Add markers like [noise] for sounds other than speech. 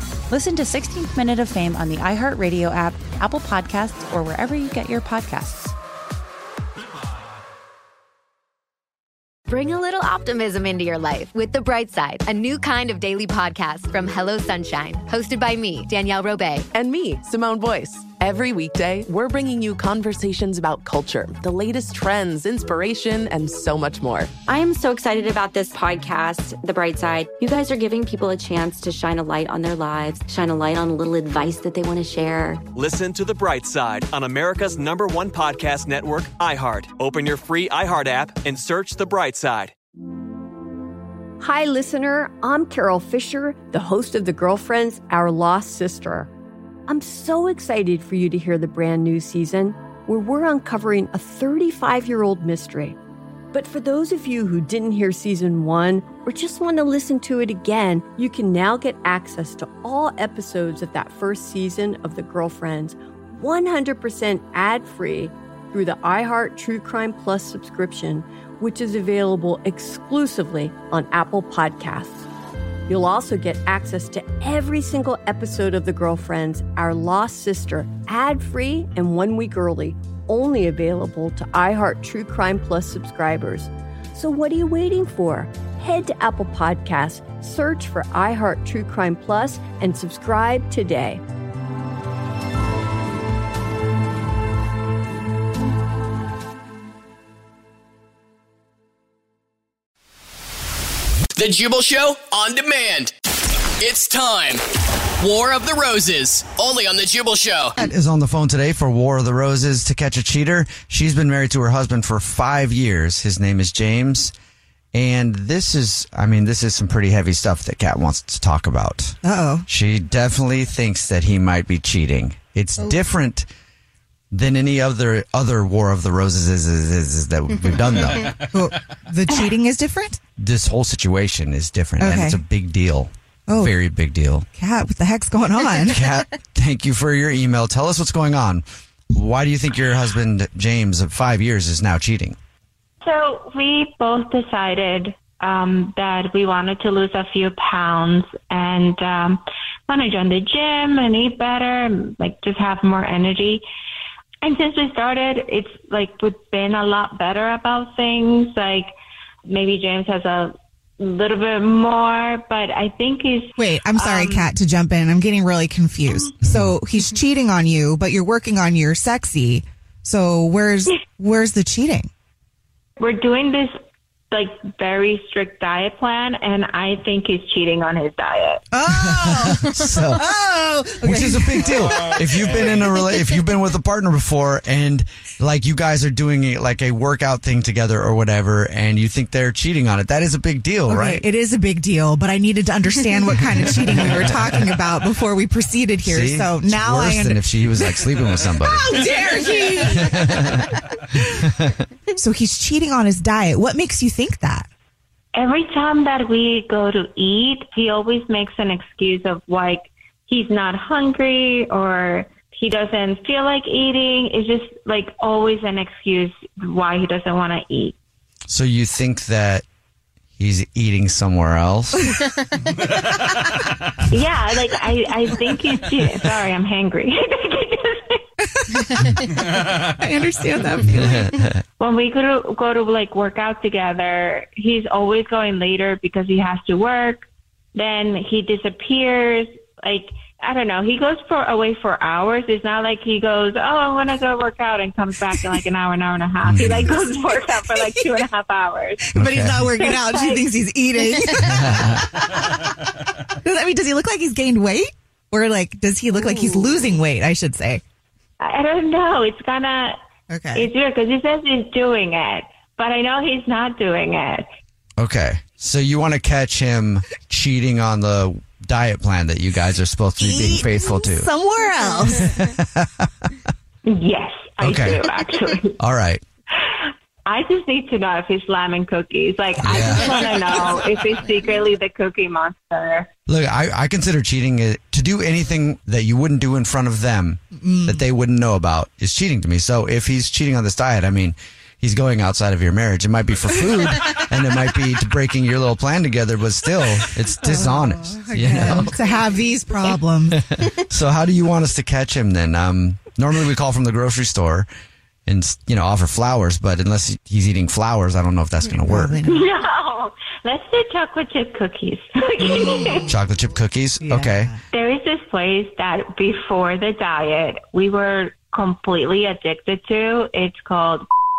Listen to 16th Minute of Fame on the iHeartRadio app, Apple Podcasts, or wherever you get your podcasts. Bring a little optimism into your life with The Bright Side, a new kind of daily podcast from Hello Sunshine, hosted by me, Danielle Robay. And me, Simone Boyce. Every weekday, we're bringing you conversations about culture, the latest trends, inspiration, and so much more. I am so excited about this podcast, The Bright Side. You guys are giving people a chance to shine a light on their lives, shine a light on a little advice that they want to share. Listen to The Bright Side on America's number one podcast network, iHeart. Open your free iHeart app and search The Bright Side. Hi, listener. I'm Carol Fisher, the host of The Girlfriends, Our Lost Sister. I'm so excited for you to hear the brand new season where we're uncovering a 35 year old mystery. But for those of you who didn't hear season one or just want to listen to it again, you can now get access to all episodes of that first season of The Girlfriends 100% ad free through the iHeart True Crime Plus subscription, which is available exclusively on Apple Podcasts. You'll also get access to every single episode of The Girlfriends, Our Lost Sister, ad free and one week early, only available to iHeart True Crime Plus subscribers. So, what are you waiting for? Head to Apple Podcasts, search for iHeart True Crime Plus, and subscribe today. The Jubal Show on demand. It's time. War of the Roses, only on The Jubal Show. Kat is on the phone today for War of the Roses to catch a cheater. She's been married to her husband for five years. His name is James. And this is, I mean, this is some pretty heavy stuff that Kat wants to talk about. Uh-oh. She definitely thinks that he might be cheating. It's Oh. different than any other other War of the Roses is, is, is, is that we've done though. [laughs] Well, the cheating is different? this whole situation is different and Okay. it's a big deal. Oh. Very big deal. Kat, what the heck's going on? [laughs] Kat, thank you for your email. Tell us what's going on. Why do you think your husband, James, of five years, is now cheating? So we both decided um, that we wanted to lose a few pounds and um, want to join the gym and eat better, and, like just have more energy. And since we started, it's like we've been a lot better about things. Like maybe James has a little bit more, but I think he's Wait, I'm sorry, Um, Kat, to jump in. I'm getting really confused. So he's cheating on you, but you're working on your sexy. So where's [laughs] where's the cheating? we're doing this like very strict diet plan, and I think he's cheating on his diet. Oh, [laughs] So, oh, which is a big deal. [laughs] If you've been in a rela- if you've been with a partner before and like you guys are doing a, like a workout thing together or whatever, and you think they're cheating on it, that is a big deal, Okay, right? it is a big deal, but I needed to understand what kind of [laughs] cheating we were talking about before we proceeded here. See? So It's now worse I than understand. if she was like sleeping with somebody. How dare he? So he's cheating on his diet. What makes you think that? Every time that we go to eat, he always makes an excuse of like he's not hungry or he doesn't feel like eating. It's just like always an excuse why he doesn't want to eat. So you think that he's eating somewhere else? [laughs] Yeah, like I, I think he's cheating. Sorry, I'm hangry. [laughs] [laughs] [laughs] I understand that feeling. [laughs] when we go to go to like work out together, he's always going later because he has to work. Then he disappears. Like I don't know. He goes for away for hours. It's not like he goes, oh, I want to go work out and comes back in like an hour, an hour and a half. He like mm. goes to work out for like two and a half hours. [laughs] But he's not working out. She thinks he's eating. does, I mean, does he look like he's gained weight? Or like, does he look like he's losing weight, I should say? I I don't know. It's gonna. Okay. it's weird because he says he's doing it, but I know he's not doing it. Okay. So you want to catch him cheating on the diet plan that you guys are supposed to be being faithful to. Somewhere else. [laughs] Yes, I Okay. do actually. All right. [laughs] I just need to know if he's slamming cookies. Like, I just want to know if he's secretly the cookie monster. Look, I, I consider cheating uh, to do anything that you wouldn't do in front of them that they wouldn't know about is cheating to me. So if he's cheating on this diet, I mean, he's going outside of your marriage. It might be for food [laughs] and it might be to breaking your little plan together, but still, it's dishonest. you know? to have these problems. [laughs] So how do you want us to catch him then? Um, normally we call from the grocery store and you know offer flowers, but unless he's eating flowers, I don't know if that's going to work. No, let's do chocolate chip cookies. [laughs] Mm. Chocolate chip cookies, okay. there is this place that before the diet we were completely addicted to. It's called.